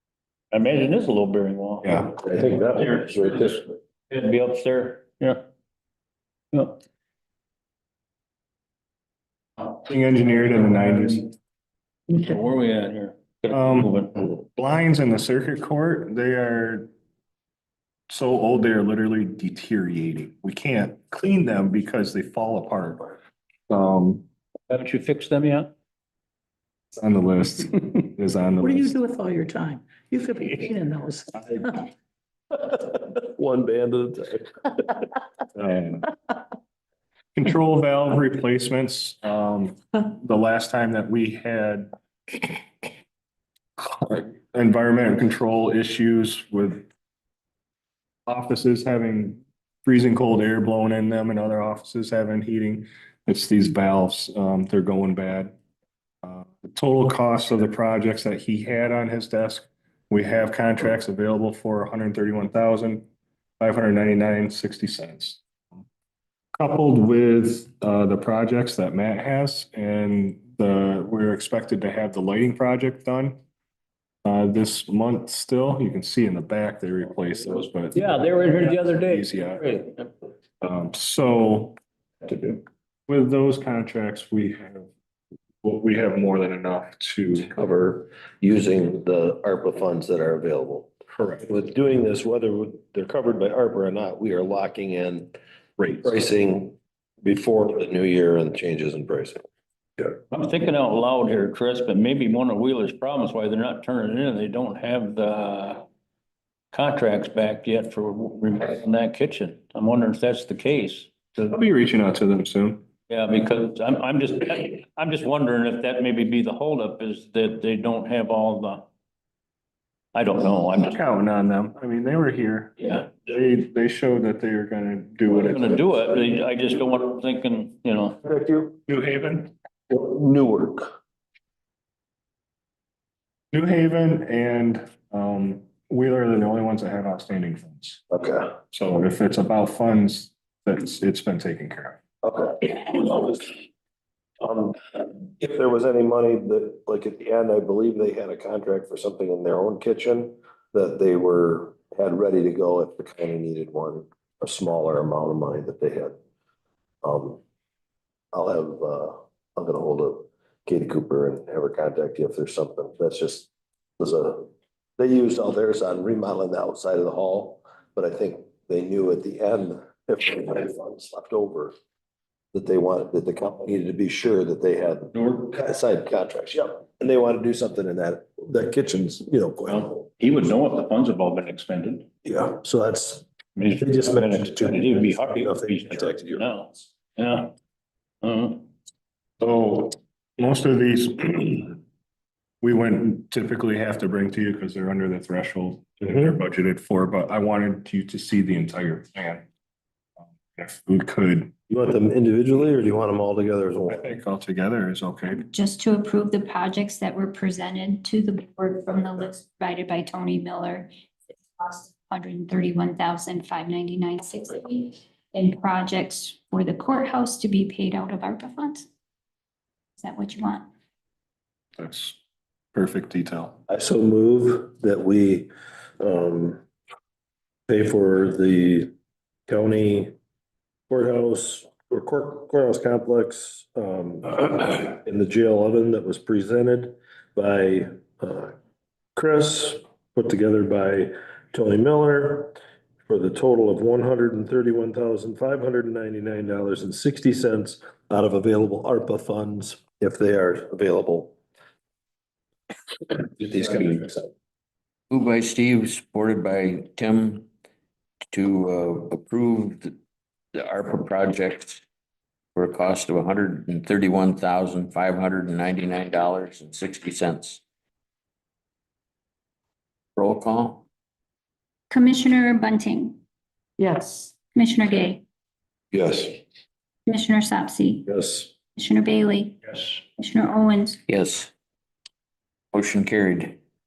I imagine it's a low bearing wall. Yeah. I think that one's right this, It'd be upstairs, yeah. Yeah. Being engineered in the nineties. So where are we at here? Um, Moving. Blinds in the circuit court, they are so old, they are literally deteriorating. We can't clean them because they fall apart. Um, Haven't you fixed them yet? it's on the list, It's on the What do you list. do with all your time? You could be cleaning those. one band at a time. Um, Control valve replacements, um, the last time that we had environmental control issues with offices having freezing cold air blown in them and other offices having heating. It's these valves, um, they're going bad. Uh, The total cost of the projects that he had on his desk, we have contracts available for $131,599.60. cents. Coupled with, uh, the projects that Matt has and the, we're expected to have the lighting project done. Uh, this month still, you can see in the back, they replaced those, but. Yeah, they were in here the other day. Easy, yeah. Great. Um, so with those contracts, we have, well, we have more than enough to Cover using the ARPA funds that are available. correct With doing this, whether they're covered by ARPA or not, we are locking in rates. pricing before the new year and changes in pricing. I'm thinking out loud here, Chris, but maybe one of Wheeler's problems why they're not turning it in, they don't have the contracts back yet for removing that kitchen. I'm wondering if that's the case. I'll be reaching out to them soon. Yeah, because I'm, I'm just, I'm just wondering if that maybe be the holdup is that they don't have all the. I don't know, I'm just, Counting on them. I mean, they were here. yeah, They, they showed that they were gonna do what we're it. gonna do it, but I just don't want them thinking, you know, New Haven, Newark. New Haven and, um, Wheeler are the only ones that have outstanding funds. Okay, So if it's about funds, that's, it's been taken care of. okay. Um, if there was any money that, like at the end, I believe they had a contract for something in their own kitchen that they were, had ready to go if the county needed one, a smaller amount of money that they had. Um, I'll have, uh, I'm gonna hold up Katie Cooper and have her contact you if there's something. That's just, there's a, they used all theirs on remodeling the outside of the hall, but I think they knew at the end, if they had funds left over, that they wanted, that the company needed to be sure that they had Newark, signed contracts, yep. And they want to do something in that, that kitchen's, you know, going on. he would know if the funds have all been expended. Yeah, so that's. I mean, They just mentioned it to me. It'd be hard. I don't know if they contacted you. No, yeah. Uh, So most of these, we wouldn't typically have to bring to you because they're under the threshold that Mm-hmm. they're budgeted for, but I wanted you to see the entire plan. Um, If we could, You want them individually or do you want them all together as I one? think altogether is okay. just to approve the projects that were presented to the board from the list provided by Tony Miller. It cost Hundred and thirty-one thousand five ninety-nine sixty and projects for the courthouse to be paid out of ARPA funds. Is that what you want? That's perfect detail. I so move that we, um, pay for the county courthouse or court, courthouse complex, um, in the jail oven that was presented by, uh, Chris, put together by Tony Miller for the total of one hundred and thirty-one thousand, five hundred and ninety-nine dollars and sixty cents out of available ARPA funds, if they are available. These companies. Moved by Steve, supported by Tim to uh, approve the the ARPA project for a cost of hundred and thirty-one thousand, five hundred and ninety-nine dollars and sixty cents. Roll call? Commissioner Bunting, Yes. Commissioner Gay, Yes. Commissioner Sapsy, Yes. Commissioner Bailey, yes. Commissioner Owens, Yes. Motion carried.